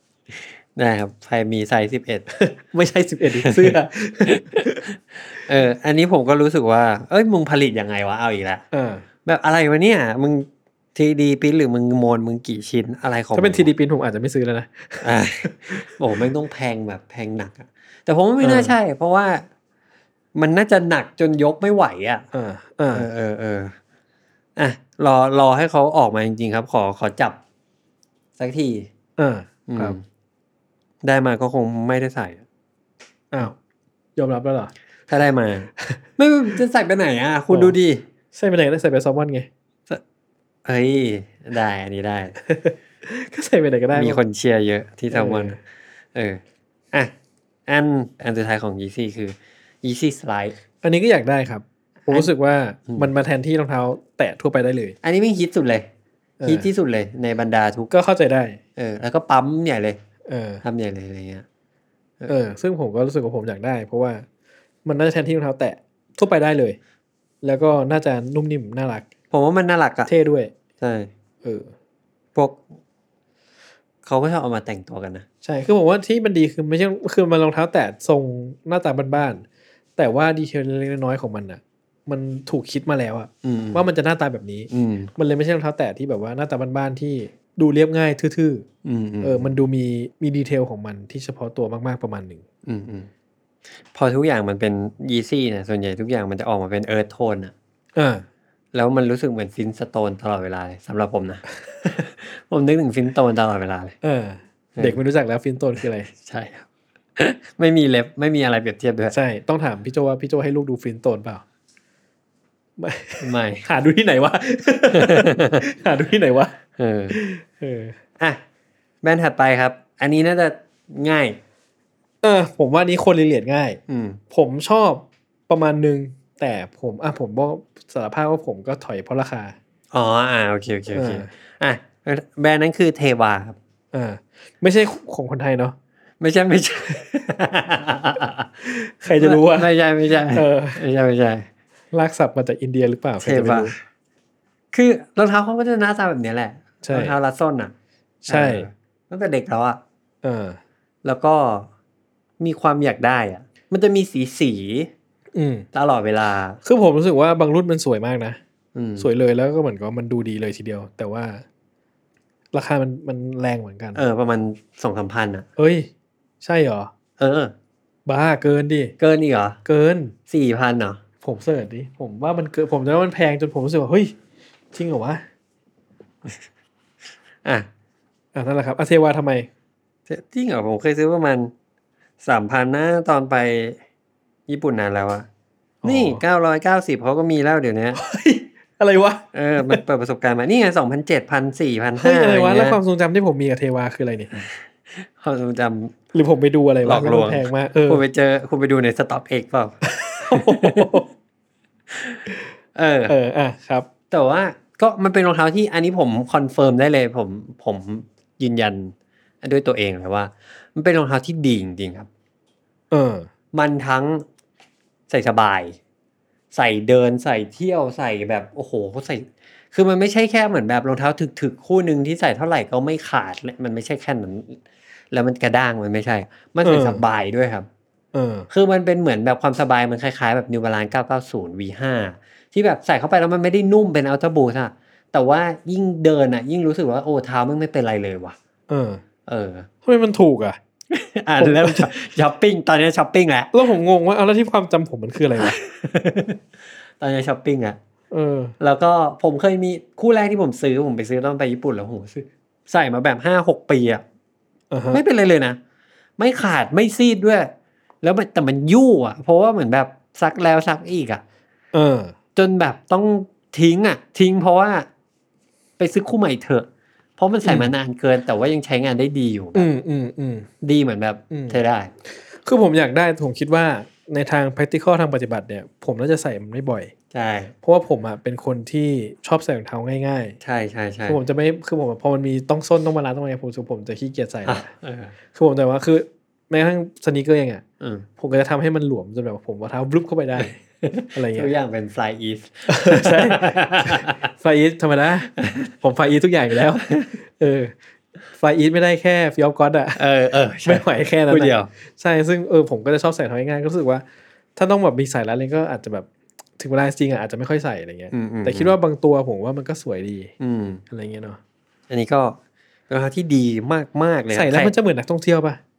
ได้ครับใครมีไซส์สิบเอ็ด ไม่ใช่สิบเอ็ดเสื้ อ เออ อันนี้ผมก็รู้สึกว่า เอ้ย มึงผลิตยังไงวะ เอาอีกแล้ว เออ แบบอะไรวะเนี่ย มึงทีดีพิมพ์หรือมึงโมนมึงกี่ชิ้นอะไรของ ถ้าเป็น มึง ทีดีพินผมอาจจะไม่ซื้อแล้วนะ อ่ะ โอ้แม่งต้องแพงแบบแพงหนักอะแต่ผมว่าไม่น่า เออ ใช่ เพราะว่ามันน่าจะหนักจนยกไม่ไหวอะ อ่าเออ เออเออเอออ่ะรอรอให้เขาออกมาจริงๆครับ ขอขอจับ สักที เออ อืม ครับ ได้มาก็คงไม่ได้ใส่อะ อ้าวยอมรับแล้วเหรอ ถ้าได้มา ไม่ไม่จะใส่ไปไหนอ่ะ คุณ โอ้ ดูดิ ใส่ไปไหนก็ได้ใส่ไปแซลมอนไง เฮ้ย ได้อันนี้ ได้ ก็ใส่ไปไหนก็ได้ มี มั้ง คนเชียร์เยอะที่แซลมอน เออ เอออ่ะอันอันสุดท้ายของ Yeezy คือ Yeezy Slide อันนี้ก็อยากได้ครับ ผมรู้สึกว่ามันมาแทนที่รองเท้าแตะทั่วไปได้เลย อันนี้ไม่ฮิตสุดเลย เออ ฮิตที่สุดเลยในบรรดาทุก ก็เข้าใจได้ เออแล้วก็ปั๊มใหญ่เลย เออ ทำใหญ่เลยอะไรเงี้ย เออ ซึ่งผมก็รู้สึกว่าผมอยากได้ เพราะว่ามันน่าจะแทนที่รองเท้าแตะทั่วไปได้เลย แล้วก็น่าจะนุ่มนิ่มน่ารัก ผมว่ามันน่ารักอะ เท่ด้วย ใช่ เออ พวกเขาก็ชอบเอามาแต่งตัวกันนะ ใช่ คือผมว่าที่มันดีคือไม่ใช่ คือมันรองเท้าแตะทรงหน้าตาบ้านๆ แต่ว่าดีเทลเล็กๆน้อยๆของมันน่ะ มันถูกคิดมาแล้วอะ อืม ว่ามันจะหน้าตาแบบนี้ อืม มันเลยไม่ใช่รองเท้าแตะที่แบบว่าหน้าตาบ้านๆที่ดูเรียบง่ายทื่อๆ อืม เออ มันดูมีมีดีเทลของมันที่เฉพาะตัวมาก ๆ ประมาณหนึ่ง อืมอืมพอทุกอย่างมันเป็นยีซี่เนี่ยส่วนใหญ่ทุกอย่างมันจะออกมาเป็นเอิร์ธโทนอะ อ่า แล้วมันรู้สึกเหมือนซินสโตนตลอดเวลาเลยสำหรับผมนะ ผมนึกถึงซินสโตนตลอดเวลาเลย เออ เด็กไม่รู้จักแล้วฟินโตนคืออะไร ใช่ครับ ไม่มีเล็บไม่มีอะไรเปรียบเทียบด้วย ใช่ ต้องถามพี่โจว่าพี่โจให้ลูกดูฟินโตนเปล่าไม่ ไม่ หาดูที่ไหนวะ หาดูที่ไหนวะ เออ เออ อ่ะแบรนด์ถัดไปครับ อันนี้น่าจะง่าย เออ ผมว่านี้คนรีเลียดง่าย อืม ผมชอบประมาณหนึ่งแต่ผมอ่ะผมบอกสารภาพว่าผมก็ถอยเพราะราคา อ๋ออ่าโอเคโอเคโอเค เออ อ่ะแบรนด์นั้นคือเทวาครับ อ่า ไม่ใช่ของคนไทยเนาะ ไม่ใช่ไม่ใช่ ใครจะรู้ว่า ไม่ใช่ไม่ใช่ เออ ไม่ใช่ไม่ใช่ ลากศัพท์มาจากอินเดียหรือเปล่าใคร เท จะไม่ ปะ รู้ คือรองเท้าเขาก็จะหน้าตาแบบเนี้ยแหละ ใช่ รองเท้าลัดส้นอ่ะ ใช่ เออตั้งแต่เด็กแล้วอ่ะ เออ แล้วก็มีความอยากได้อ่ะ มันจะมีสีสี อืม ตลอดเวลา คือผมรู้สึกว่าบางรุ่นมันสวยมากนะ อืม สวยเลยแล้วก็เหมือนกับว่ามันดูดีเลยทีเดียว แต่ว่า ราคามันมันแรงเหมือนกัน เออ ประมาณสองสามพันอ่ะ เอ้ย ใช่เหรอ เออ บ้าเกินดิ เกินอีกเหรอ เกิน สี่พันเหรอ ผมเสิร์ชดิ ผมว่ามันเกินผมจะว่ามันแพงจนผมรู้สึกว่า เฮ้ย จริงเหรอวะ อ่ะ อ่ะนั่นแหละครับอาเซวาทำไม จริงเหรอผมเคยซื้อประมาณสามพันนะตอนไปญี่ปุ่นนานแล้วอ่ะ อ๋อ นี่เก้าร้อยเก้าสิบเขาก็มีแล้วเดี๋ยวนี้ เฮ้ย อะไรวะ เออ มันเปิดประสบการณ์มา นี่ไงสองพันเจ็ดพันสี่พัน เฮ้ ห้าย อะไรวะ เงี้ย แล้วความทรงจำที่ผมมีกับเทวาคืออะไรเนี่ย ความทรงจ หรือผมไปดูอะไร ำหล วะ อกลวง แมันแพงมากเออ คุณไปเจอ คุณไปดูในสต็อปเอกเปล่า เออ เออ อ่ะครับ แต่ว่าก็มันเป็นรองเท้าที่อันนี้ผมคอนเฟิร์มได้เลย ผมผมยืนยัน ด้วยตัวเองเลยว่า มันเป็นรองเท้าที่ดีจริงๆครับ เออ มันทั้งใส่สบาย ใส่เดินใส่เที่ยวใส่แบบโอ้โหเขาใส่ คือมันไม่ใช่แค่เหมือนแบบรองเท้าถึกๆ คู่หนึ่งที่ใส่เท่าไหร่ก็ไม่ขาดและมันไม่ใช่แค่นั้นแล้วมันกระด้างมันไม่ใช่ มันใส่ เออ สบายด้วยครับ เออ คือมันเป็นเหมือนแบบความสบายมันคล้ายๆ แบบ New Balance 990 V5 ที่แบบใส่เข้าไปแล้วมันไม่ได้นุ่มเป็นอัลตร้าบูทอะแต่ว่ายิ่งเดินอะยิ่งรู้สึกว่าโอ้เท้ามันไม่เป็นไรเลยว่ะ เออ เออ ทำไมมันถูกอ่ะ อ่านแล้วช้อปปิ้งตอนนี้ช้อปปิ้งแล้ว แล้วผมงงว่าเอาแล้วที่ความจำผมมันคืออะไรวะ ตอนนี้ช้อปปิ้งอะ เออ แล้วก็ผมเคยมีคู่แรกที่ผมซื้อผมไปซื้อตอนไปญี่ปุ่นแล้วโหซื้อใส่มาแบบห้าหกปีอะ อ่าฮะ ไม่เป็นไรเลยนะ ไม่ขาดไม่ซีดด้วย แล้วมันแต่มันยู่อะเพราะว่าเหมือนแบบซักแล้วซักอีกอะ เออ จนแบบต้องทิ้งอ่ะ ทิ้งเพราะว่า ไปซื้อคู่ใหม่เถอะ เพราะมันใส่มานานเกิน แต่ว่ายังใช้งานได้ดีอยู่แบบ อืมอืมอืม ดีเหมือนแบบ อืม ใช้ได้ คือผมอยากได้ผมคิดว่าในทาง practical ทางปฏิบัติเนี่ย ผมน่าจะใส่มันไม่บ่อย ใช่ เพราะว่าผมอ่ะเป็นคนที่ชอบใส่รองเท้าง่าย ใช่ใช่ใช่ ๆคือผมจะไม่คือผมอะพอมันมีต้องส้นต้องมาลานต้องอะไรผมรู้สึกผมจะขี้เกียจใส่ อ่ะ ละ เออ คือผมแต่ว่าคือแม้กระทั่งสนีกเกอร์เองอ่ะ อืม ผมก็จะทำให้มันหลวมจนแบบผมว่าเท้าบลุ๊บเข้าไป ได้ อะไร ทุกอ เงี้ย ย่างเป็น fly east ใช่ ไฟอีทธร รมดาผมไฟอีททุกอย่างอยู่แล้ว เออไฟอีทไม่ได้แค่ฟิออฟก็อดอ่ะ เออเออใช่ ไม่ไหวแค่นั้ นพู อะ ดเดียว ใช่ซึ่งเออผมก็จะชอบใส่ทำง่ายๆก็รู้สึกว่า ถ้าต้องแบบมีใส่แล้วเลยก็อาจจะแบบถึงเวลาจริงอ่ะอาจจะไม่ค่อยใส่อะไรเงี้ย อืมอืม แต่คิดว่าบางตัวผมว่ามันก็สวยดี อืม อะไรเงี้ยเนาะ อันนี้ก็ราคาที่ดีมากมากๆเลยครับ ใส่แล้วมันจะเหมือนนักท่องเที่ยวป่ะ